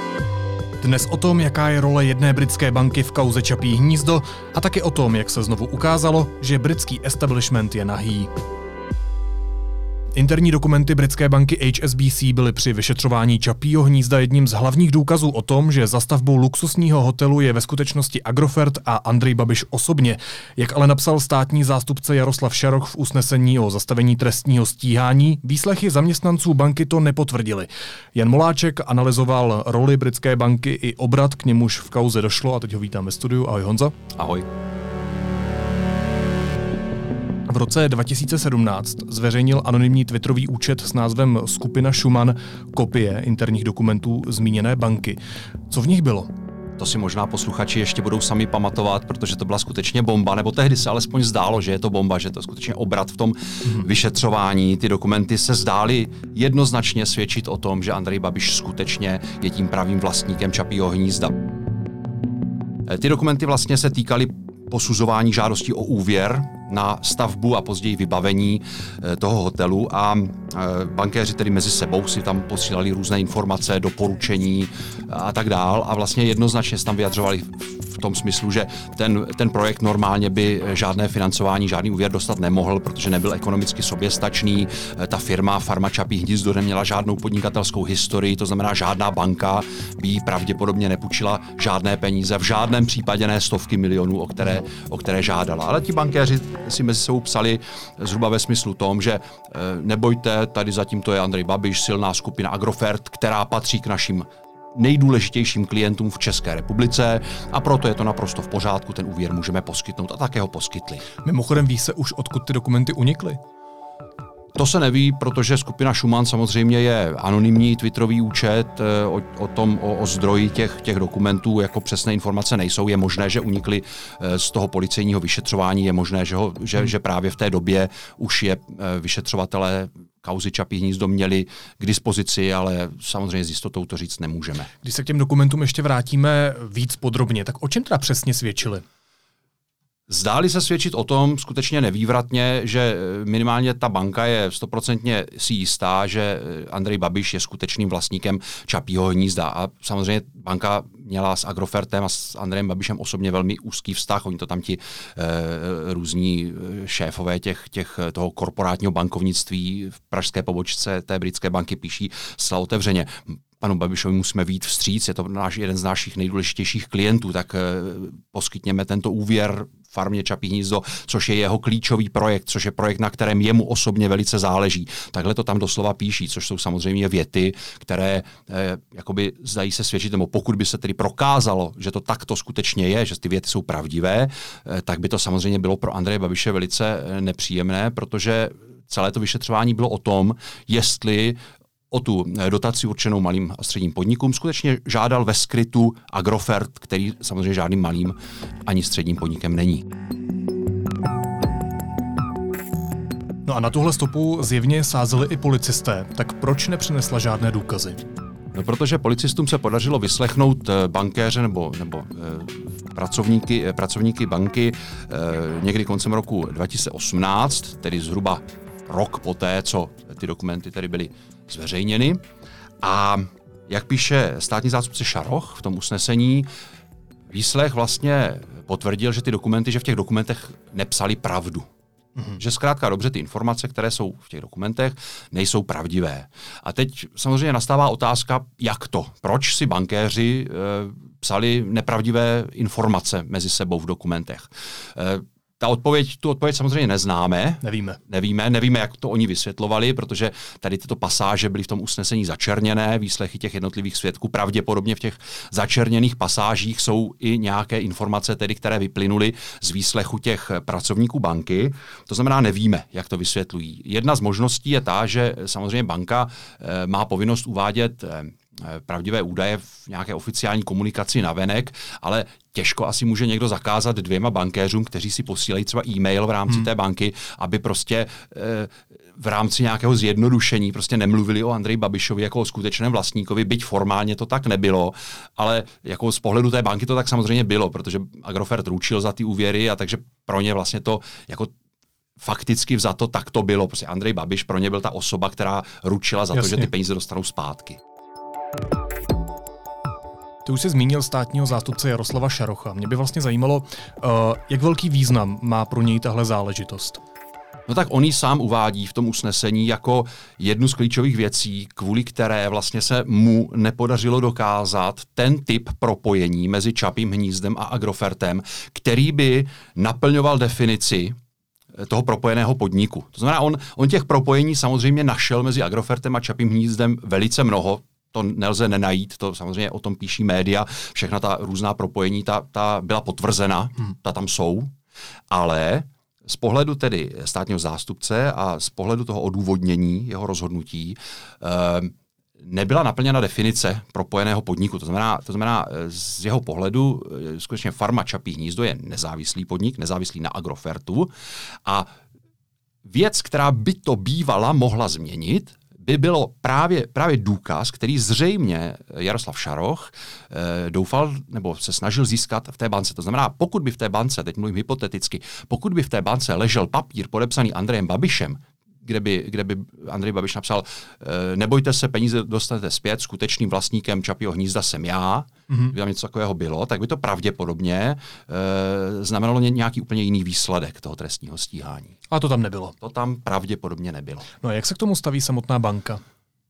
Dnes o tom, jaká je role jedné britské banky v kauze Čapí hnízdo a taky o tom, jak se znovu ukázalo, že britský establishment je nahý. Interní dokumenty britské banky HSBC byly při vyšetřování Čapího hnízda jedním z hlavních důkazů o tom, že za stavbou luxusního hotelu je ve skutečnosti Agrofert a Andrej Babiš osobně. Jak ale napsal státní zástupce Jaroslav Šaroch v usnesení o zastavení trestního stíhání, výslechy zaměstnanců banky to nepotvrdili. Jan Moláček analyzoval roli britské banky i obrat, k němuž v kauze došlo a teď ho vítám ve studiu. Ahoj Honza. Ahoj. V roce 2017 zveřejnil anonymní twitterový účet s názvem Skupina Schumann kopie interních dokumentů zmíněné banky. Co v nich bylo? To si možná posluchači ještě budou sami pamatovat, protože to byla skutečně bomba, nebo tehdy se alespoň zdálo, že je to bomba, že to je skutečně obrat v tom hmm. vyšetřování. Ty dokumenty se zdály jednoznačně svědčit o tom, že Andrej Babiš skutečně je tím pravým vlastníkem Čapího hnízda. Eh, ty dokumenty vlastně se týkaly posuzování žádostí o úvěr na stavbu a později vybavení eh, toho hotelu a eh, bankéři tedy mezi sebou si tam posílali různé informace, doporučení a tak dál a vlastně jednoznačně se tam vyjadřovali v tom smyslu, že ten, ten projekt normálně by žádné financování, žádný úvěr dostat nemohl, protože nebyl ekonomicky soběstačný. Eh, ta firma Farma Čapí hnízdo neměla žádnou podnikatelskou historii, to znamená žádná banka by jí pravděpodobně nepůjčila žádné peníze, v žádném případě ne stovky milionů, o které, o které žádala. Ale ti bankéři si mezi sebou psali zhruba ve smyslu tom, že eh, nebojte, tady zatím to je Andrej Babiš, silná skupina Agrofert, která patří k našim nejdůležitějším klientům v České republice a proto je to naprosto v pořádku, ten úvěr můžeme poskytnout a také ho poskytli. Mimochodem ví se už, odkud ty dokumenty unikly? To se neví, protože skupina Schumann samozřejmě je anonymní twitterový účet, eh, o, o tom, o, o zdroji těch, těch dokumentů jako přesné informace nejsou. Je možné, že unikly eh, z toho policejního vyšetřování, je možné, že, ho, že, hmm. že právě v té době už je eh, vyšetřovatelé kauzy Čapí hnízdo měli k dispozici, ale samozřejmě s jistotou to říct nemůžeme. Když se k těm dokumentům ještě vrátíme víc podrobně, tak o čem teda přesně svědčili? Zdáli se svědčit o tom skutečně nevývratně, že eh, minimálně ta banka je stoprocentně si jistá, že eh, Andrej Babiš je skutečným vlastníkem Čapího hnízda. A samozřejmě banka měla s Agrofertem a s Andrejem Babišem osobně velmi úzký vztah. Oni to tam ti e, různí šéfové těch, těch, toho korporátního bankovnictví v pražské pobočce té britské banky píší zcela otevřeně panu Babišovi musíme vít vstříc, je to náš, jeden z našich nejdůležitějších klientů, tak e, poskytněme tento úvěr farmě Čapí hnízdo, což je jeho klíčový projekt, což je projekt, na kterém jemu osobně velice záleží. Takhle to tam doslova píší, což jsou samozřejmě věty, které eh, jakoby zdají se svědčit, nebo pokud by se tedy prokázalo, že to takto skutečně je, že ty věty jsou pravdivé, eh, tak by to samozřejmě bylo pro Andreje Babiše velice eh, nepříjemné, protože celé to vyšetřování bylo o tom, jestli o tu eh, dotaci určenou malým a středním podnikům skutečně žádal ve skrytu Agrofert, který samozřejmě žádným malým ani středním podnikem není. No a na tuhle stopu zjevně sázeli i policisté, tak proč nepřinesla žádné důkazy? No, protože policistům se podařilo vyslechnout eh, bankéře nebo, nebo eh, pracovníky, pracovníky banky někdy koncem roku 2018, tedy zhruba rok poté, co ty dokumenty tedy byly zveřejněny. A jak píše státní zástupce Šaroch v tom usnesení, výslech vlastně potvrdil, že ty dokumenty, že v těch dokumentech nepsali pravdu. Mm-hmm. Že zkrátka dobře ty informace, které jsou v těch dokumentech, nejsou pravdivé. A teď samozřejmě nastává otázka, jak to? Proč si bankéři e, psali nepravdivé informace mezi sebou v dokumentech? E, ta odpověď, tu odpověď samozřejmě neznáme. Nevíme. Nevíme, nevíme, jak to oni vysvětlovali, protože tady tyto pasáže byly v tom usnesení začerněné, výslechy těch jednotlivých svědků. Pravděpodobně v těch začerněných pasážích jsou i nějaké informace, tedy, které vyplynuly z výslechu těch pracovníků banky. To znamená, nevíme, jak to vysvětlují. Jedna z možností je ta, že samozřejmě banka e, má povinnost uvádět e, pravdivé údaje v nějaké oficiální komunikaci na venek, ale těžko asi může někdo zakázat dvěma bankéřům, kteří si posílají třeba e-mail v rámci hmm. té banky, aby prostě e, v rámci nějakého zjednodušení prostě nemluvili o Andreji Babišovi jako o skutečném vlastníkovi, byť formálně to tak nebylo, ale jako z pohledu té banky to tak samozřejmě bylo, protože Agrofert ručil za ty úvěry a takže pro ně vlastně to jako fakticky vzato tak to bylo. Prostě Andrej Babiš pro ně byl ta osoba, která ručila za Jasně. to, že ty peníze dostanou zpátky. Ty už jsi zmínil státního zástupce Jaroslava Šarocha. Mě by vlastně zajímalo, uh, jak velký význam má pro něj tahle záležitost. No tak on ji sám uvádí v tom usnesení jako jednu z klíčových věcí, kvůli které vlastně se mu nepodařilo dokázat ten typ propojení mezi Čapím hnízdem a Agrofertem, který by naplňoval definici toho propojeného podniku. To znamená, on, on těch propojení samozřejmě našel mezi Agrofertem a Čapím hnízdem velice mnoho, to nelze nenajít, to samozřejmě o tom píší média, všechna ta různá propojení, ta, ta byla potvrzena, hmm. ta tam jsou, ale z pohledu tedy státního zástupce a z pohledu toho odůvodnění jeho rozhodnutí eh, nebyla naplněna definice propojeného podniku. To znamená, to znamená z jeho pohledu eh, skutečně farma Čapí hnízdo je nezávislý podnik, nezávislý na Agrofertu a věc, která by to bývala mohla změnit, by bylo právě, právě důkaz, který zřejmě Jaroslav Šaroch e, doufal nebo se snažil získat v té bance. To znamená, pokud by v té bance, teď mluvím hypoteticky, pokud by v té bance ležel papír podepsaný Andrejem Babišem, kde by, kde by Andrej Babiš napsal, e, nebojte se, peníze dostanete zpět, skutečným vlastníkem Čapího hnízda jsem já, mm-hmm. kdyby tam něco takového bylo, tak by to pravděpodobně e, znamenalo nějaký úplně jiný výsledek toho trestního stíhání. A to tam nebylo. To tam pravděpodobně nebylo. No a jak se k tomu staví samotná banka?